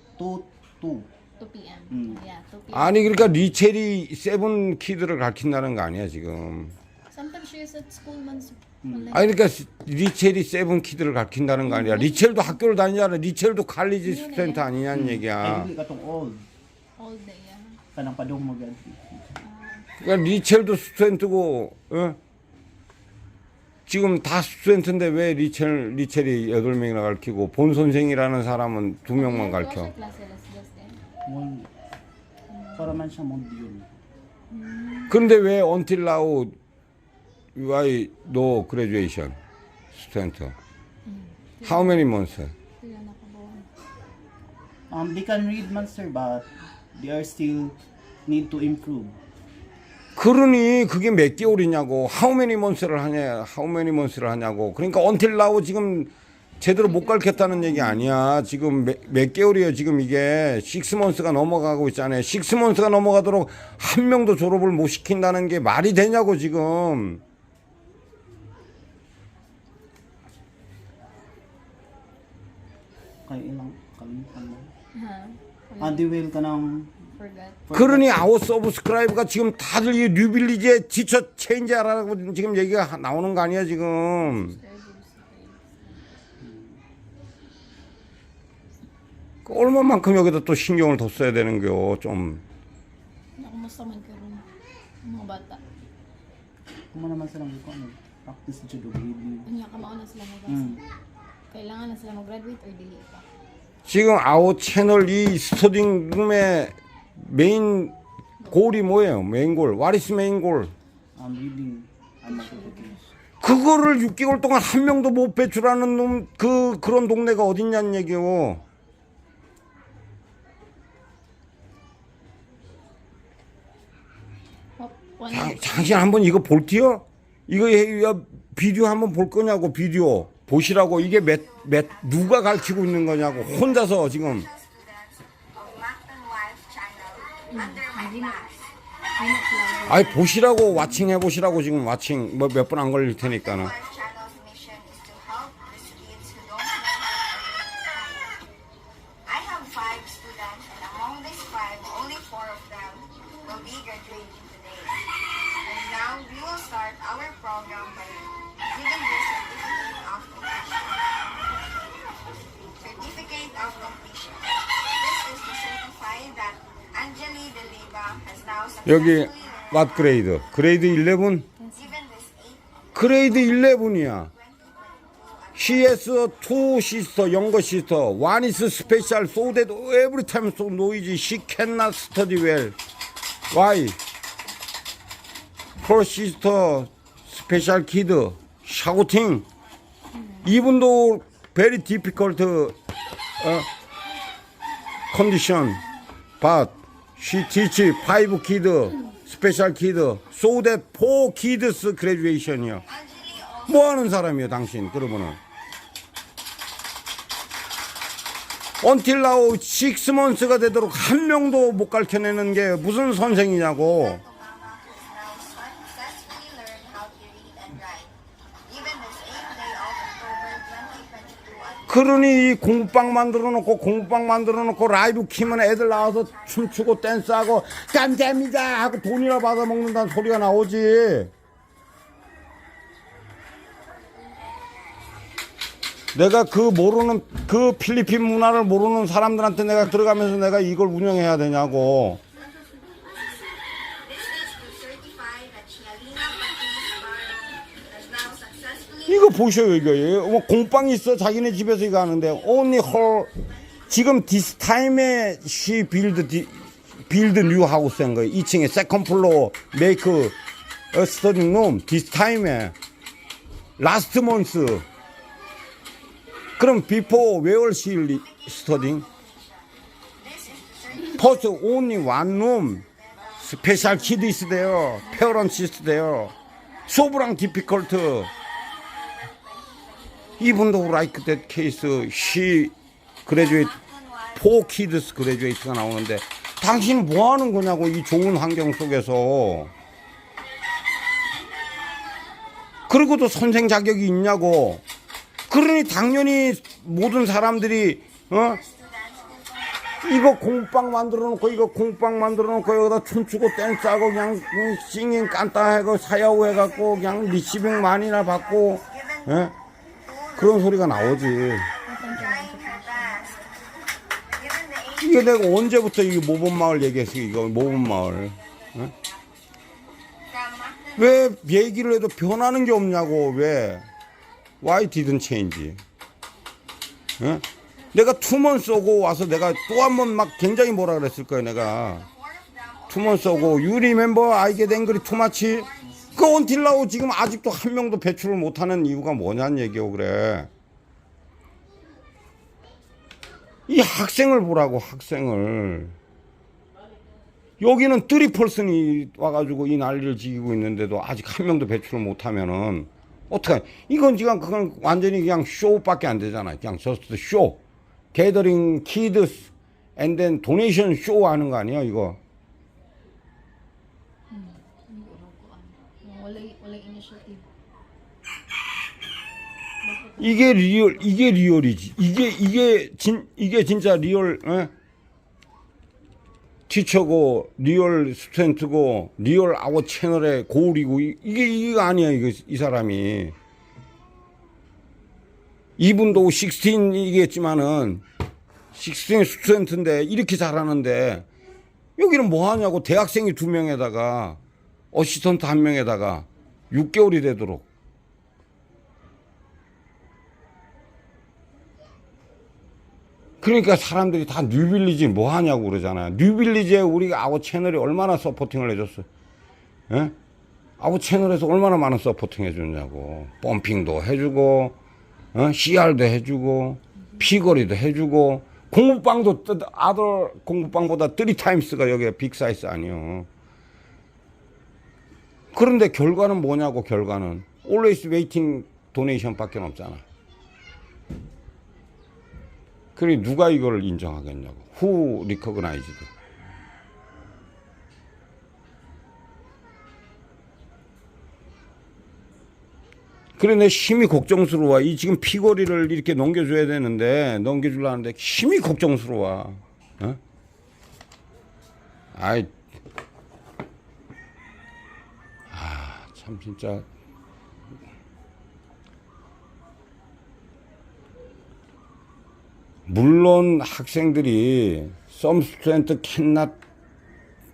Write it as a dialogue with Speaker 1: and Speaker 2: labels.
Speaker 1: two two.
Speaker 2: 2 p.m.
Speaker 1: Mm.
Speaker 2: Yeah, 2 p.m.
Speaker 3: 아니 그러니까 리첼이 세븐 키드를 가르친다는 거 아니야 지금?
Speaker 2: Sometimes she is at school sir. Online.
Speaker 3: 아니 그러니까 리첼이 세븐 키드를 가르친다는 거 아니야? 리첼도 학교를 다니잖아. 리첼도 칼리지 스튜던트 아니냐는
Speaker 1: Ay
Speaker 3: 얘기야.
Speaker 1: ka tong old.
Speaker 2: All day, yeah.
Speaker 1: Kanang padung mo gad.
Speaker 3: 그러니까 리첼도 스튜던트고, 어? 지금 다 스튜던트인데 왜 리첼 리첼이 여덟 명이나 가르치고 본 선생이라는 사람은 두 명만 가르쳐?
Speaker 2: Closer klase las just eh.
Speaker 1: One. Para man siya module.
Speaker 3: 그런데 왜 until now why no graduation student? How many months?
Speaker 2: Pila na ka ba?
Speaker 1: Um, they can read man sir, but they are still need to improve.
Speaker 3: 그러니 그게 몇 개월이냐고 how many months를 하냐 how many months를 하냐고 그러니까 until now 지금 제대로 못 가르쳤다는 얘기 아니야 지금 몇, 몇 개월이에요 지금 이게 6 months가 넘어가고 있잖아요 6 months가 넘어가도록 한 명도 졸업을 못 시킨다는 게 말이 되냐고 지금
Speaker 1: Kay ilang.
Speaker 2: Ha?
Speaker 1: Ah,
Speaker 2: Forgot.
Speaker 3: 그러니 아웃 서브스크라이브가 지금 다들 이 뉴빌리지에 지쳐 체인지하라고 지금 얘기가 하- 나오는 거 아니야 지금 그 얼마만큼 여기다 또 신경을 뒀어야 되는 거요 좀
Speaker 1: naman silang practice
Speaker 2: ka mauna sila
Speaker 1: Mm.
Speaker 2: Kailangan na sila mag-graduate or dili pa?
Speaker 3: 지금 아웃 채널 이 스터딩 룸의 메인 골이 뭐예요? 메인 골. What is 메인 골
Speaker 1: Um, reading and certification.
Speaker 3: 그거를 6개월 동안 한 명도 못 배출하는 놈 그 그런 동네가 어딨냐는 얘기요?
Speaker 2: One
Speaker 3: 자, 당신 한번 이거 볼게요? 이거 해- 야, 비디오 한번 볼 거냐고 비디오. 보시라고. 이게 몇, 몇 누가 가르치고 있는 거냐고. 혼자서 지금 아니 보시라고 와칭 해보시라고 지금 와칭 뭐 몇 분 안 걸릴 테니까는
Speaker 4: Wife channel's mission is to help these kids who don't know how to read. I have five students, and among these five, only four of them will be graduating today. And now we will start our program by giving their certificate of completion. Certificate of completion. This is to certify that Anjali De Leva has now
Speaker 3: 여기 왓 그레이드 그레이드 11
Speaker 4: given this eight
Speaker 3: 그레이드 11이야 She has two sister, younger sister. One is special, so that every time so noisy, she cannot study well. Why? Her sister, special kid, shouting. Even though very difficult uh, condition, but five kid, special kid, so that four kids graduation이야. 뭐 하는 사람이에요, 당신? 그러면은. until now 6 months가 되도록 한 명도 못 가르쳐내는 게 무슨 선생이냐고.
Speaker 4: Mama has now successfully learned how to read and write. Even this 8th day of October 2022 at
Speaker 3: 그러니 이 공부방 만들어 놓고 공부방 만들어 놓고 라이브 키면 애들 나와서 춤추고 댄스하고 감사합니다 하고 돈이나 받아 먹는다는 소리가 나오지. 내가 그 모르는 그 필리핀 문화를 모르는 사람들한테 내가 들어가면서 내가 이걸 운영해야 되냐고.
Speaker 4: This is to certify that Shalina Patrice Barrow has now successfully
Speaker 3: 이거 보셔요 이거 뭐 공빵 있어 자기네 집에서 이거 하는데 only her 지금 this time에 she build the, build new house 한 거예요 2층에 second floor make a study room this time에 last month 그럼 before where she studying Post only one room. Is there. Parents is there. 소브랑 though like that case, she graduate, four kids graduate가 나오는데 당신 뭐 하는 거냐고 이 좋은 환경 속에서. 그리고도 선생 자격이 있냐고. 그러니 당연히 모든 사람들이 어 이거 공빵 만들어 놓고 이거 공빵 만들어 놓고 여기다 춤추고 댄스하고 그냥 그냥 싱잉 깐따하고 사야우 해갖고 그냥 리시빙 많이나 받고 예? 그런 소리가 나오지. 이게 내가 언제부터 이 모범마을 얘기했어 이거 모범마을?
Speaker 4: from
Speaker 3: 왜 얘기를 해도 변하는 게 없냐고 왜? Why didn't change? 예? 내가 투먼 쏘고 와서 내가 또 한 번 막 굉장히 뭐라 그랬을 거야 내가. 투먼 쏘고 remember I get angry too much 그 언틸라고 지금 아직도 한 명도 배출을 못하는 이유가 뭐냐는 얘기고 그래. 이 학생을 보라고 학생을. 여기는 뜨리펄슨이 와가지고 이 난리를 지기고 있는데도 아직 한 명도 배출을 못하면은 어떡해 이건 지금 그건 완전히 그냥 쇼밖에 안 되잖아. 그냥 저스트 쇼 게더링 키드스 앤덴 도네이션 쇼 하는 거 아니야 이거 이게 리얼 이게 리얼이지. 이게 이게 진 이게 진짜 리얼 어? 티처고 리얼 스튜던트고 리얼 아워 채널의 고울이고 이- 이게 이게 아니야 이거 이 사람이. 이분도 16이겠지만은 16 스튜던트인데 이렇게 잘하는데 여기는 뭐 하냐고 대학생이 두 명에다가 어시스턴트 한 명에다가 6개월이 되도록 그러니까 사람들이 다 뉴빌리지 뭐 하냐고 그러잖아요. 뉴빌리지에 우리가 아우 채널이 얼마나 서포팅을 해줬어. 예? 아우 채널에서 얼마나 많은 서포팅 해줬냐고. 펌핑도 해주고, 어? CR도 해주고, 피거리도 해주고, 공부방도 뜨- 아들 공부방보다 3타임스가 여기 빅 사이즈 아니요. 그런데 결과는 뭐냐고 결과는 always waiting donation 밖에 없잖아. 그래 누가 이걸 인정하겠냐고. Who recognized? 그래 내 힘이 걱정스러워. 이 지금 피거리를 이렇게 넘겨줘야 되는데 넘겨주려는데 힘이 걱정스러워. 어? 아이, 아, 참 진짜. 물론 학생들이 some student cannot